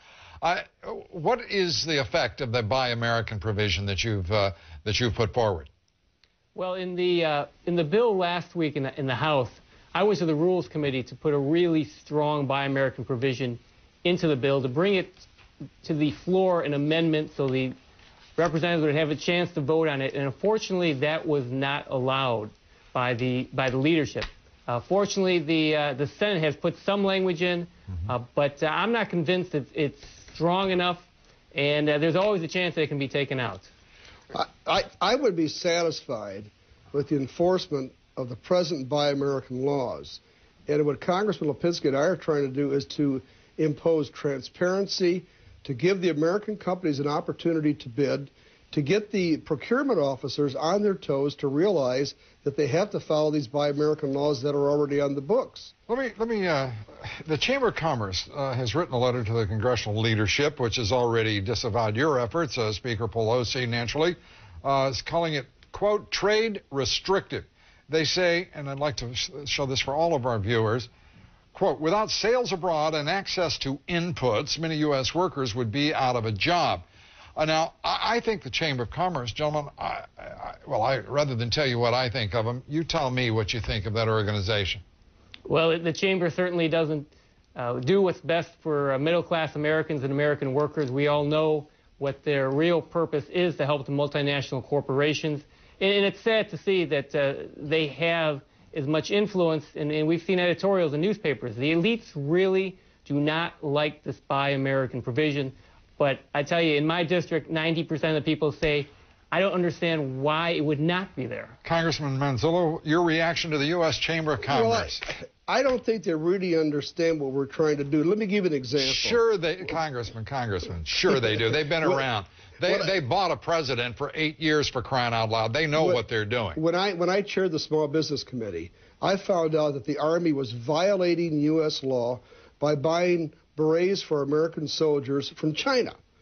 Uh, what is the effect of the Buy American provision that you've uh, that you've put forward? Well, in the uh, in the bill last week in the, in the House, I was to the Rules Committee to put a really strong Buy American provision into the bill to bring it to the floor an amendment so the representatives would have a chance to vote on it. And unfortunately, that was not allowed by the by the leadership. Uh, fortunately, the uh, the Senate has put some language in, mm-hmm. uh, but uh, I'm not convinced it's, it's strong enough, and uh, there's always a chance that it can be taken out. I, I, I would be satisfied with the enforcement of the present Buy American laws. And what Congressman Lipinski and I are trying to do is to impose transparency, to give the American companies an opportunity to bid, to get the procurement officers on their toes to realize that they have to follow these Buy American laws that are already on the books. Let me, let me. Uh, the Chamber of Commerce uh, has written a letter to the congressional leadership, which has already disavowed your efforts. Uh, Speaker Pelosi, naturally, uh, is calling it quote trade restrictive. They say, and I'd like to show this for all of our viewers. Quote, without sales abroad and access to inputs, many U.S. workers would be out of a job. Uh, now, I, I, think the Chamber of Commerce, gentlemen, I, I, well, I, rather than tell you what I think of them, you tell me what you think of that organization. Well, the Chamber certainly doesn't uh, do what's best for uh, middle-class Americans and American workers. We all know what their real purpose is to help the multinational corporations. And, and it's sad to see that uh, they have as much influence, and, and we've seen editorials in newspapers. The elites really do not like this Buy American provision. But I tell you, in my district, 90% of the people say, I don't understand why it would not be there. Congressman Manzullo, your reaction to the U.S. Chamber of Commerce. Well, I, I, don't think they really understand what we're trying to do. Let me give you an example. Sure, they, Congressman, Congressman, sure they do. They've been around. They, they bought a president for eight years for crying out loud. They know what, what they're doing. When I, when I chaired the Small Business Committee, I found out that the Army was violating U.S. law by buying berets for American soldiers from China.